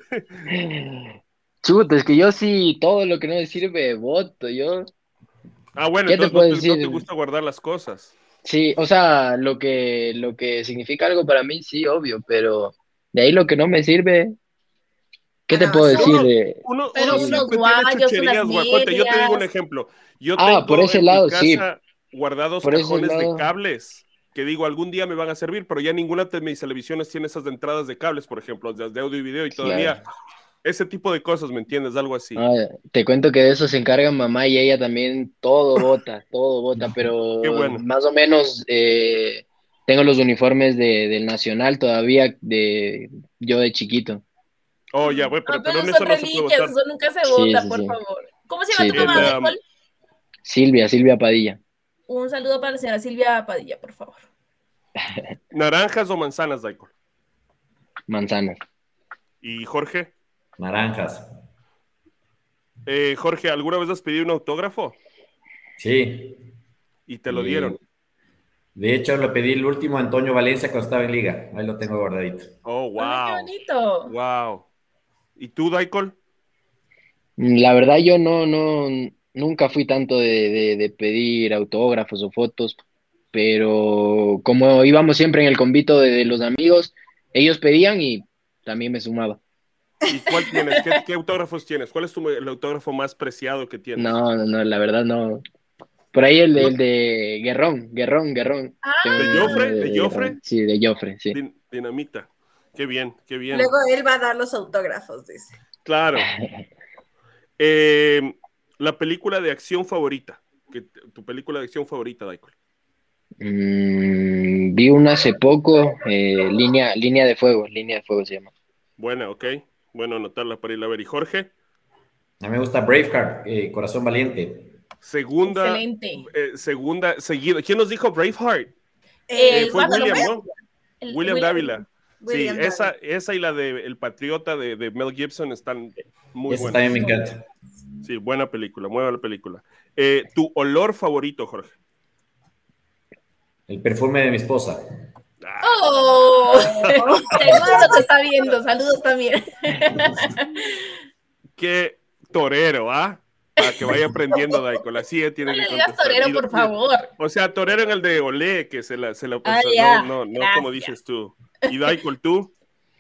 Chuta, es que yo sí, todo lo que no me sirve, voto. Yo, Ah, bueno, ¿Qué te entonces no puedo te, no te decir? gusta guardar las cosas. sí, o sea, lo que, lo que significa algo para mí, sí, obvio, pero de ahí lo que no me sirve, ¿qué te Ah, puedo decir? Eh, Uno, Pero uno unos guayos, unas Yo te digo un ejemplo. Yo Ah, tengo por ese lado, sí. Guardados Por cajones de cables que digo, algún día me van a servir, pero ya ninguna de mis televisiones tiene esas de entradas de cables, por ejemplo, de, de audio y video, y todavía ese tipo de cosas, ¿me entiendes? Algo así. ah, te cuento que de eso se encarga mamá y ella también todo bota, todo bota, pero bueno. más o menos eh, tengo los uniformes de, del Nacional todavía de yo de chiquito. Oh, ya, güey, pero, Ah, pero pero en son eso no se puede reliquias, eso nunca se Sí, vota, sí, por sí. favor. ¿Cómo se llama Sí, tu mamá, um? Silvia, Silvia Padilla. Un saludo para la señora Silvia Padilla, por favor. ¿Naranjas o manzanas, Daikol? Manzanas. Y Jorge, Naranjas. eh, Jorge, ¿alguna vez has pedido un autógrafo? Sí. Y te lo Y- dieron. De hecho, lo pedí el último Antonio Valencia cuando estaba en Liga. Ahí lo tengo guardadito. Oh, Ay, wow. qué bonito. Wow. ¿Y tú, Daikol? La verdad yo no, no, nunca fui tanto de, de- de pedir autógrafos o fotos, pero como íbamos siempre en el convito de, de los amigos, ellos pedían y también me sumaba. ¿Y cuál tienes? ¿Qué, qué autógrafos tienes? ¿Cuál es tu, el autógrafo más preciado que tienes? No, no, no, la verdad no. Por ahí el de, el de Guerrón, Guerrón, Guerrón. Ah, ¿De Joffre? ¿De Joffre? Sí, de Joffre, sí. Din- dinamita. Qué bien, qué bien. Luego él va a dar los autógrafos, dice. Claro. Eh, la película de acción favorita. Que, tu película de acción favorita, Daikol. Mm, vi una hace poco, eh, línea, línea de fuego, línea de fuego se llama. Buena, ok. Bueno, anotarla para ir a ver. ¿Y Jorge? A mí me gusta Braveheart, eh, Corazón Valiente. Segunda. excelente. eh, segunda, seguido. ¿Quién nos dijo Braveheart? Eh, Eh, fue William. ¿no? El- William Dávila. William sí, esa, esa y la de El Patriota de, de Mel Gibson están muy Esa buenas. también me encanta. Sí, buena película, muy buena película. Eh, ¿Tu olor favorito, Jorge? El perfume de mi esposa. Oh, seguro te está viendo. Saludos también. Qué torero, ¿ah? Para que vaya aprendiendo, Daikol. Así eh, tiene No que le digas torero, Y- por favor. O sea, torero en el de Olé, que se la, se la Ah, no, ya. no, no como dices tú. Y Daikol, tú.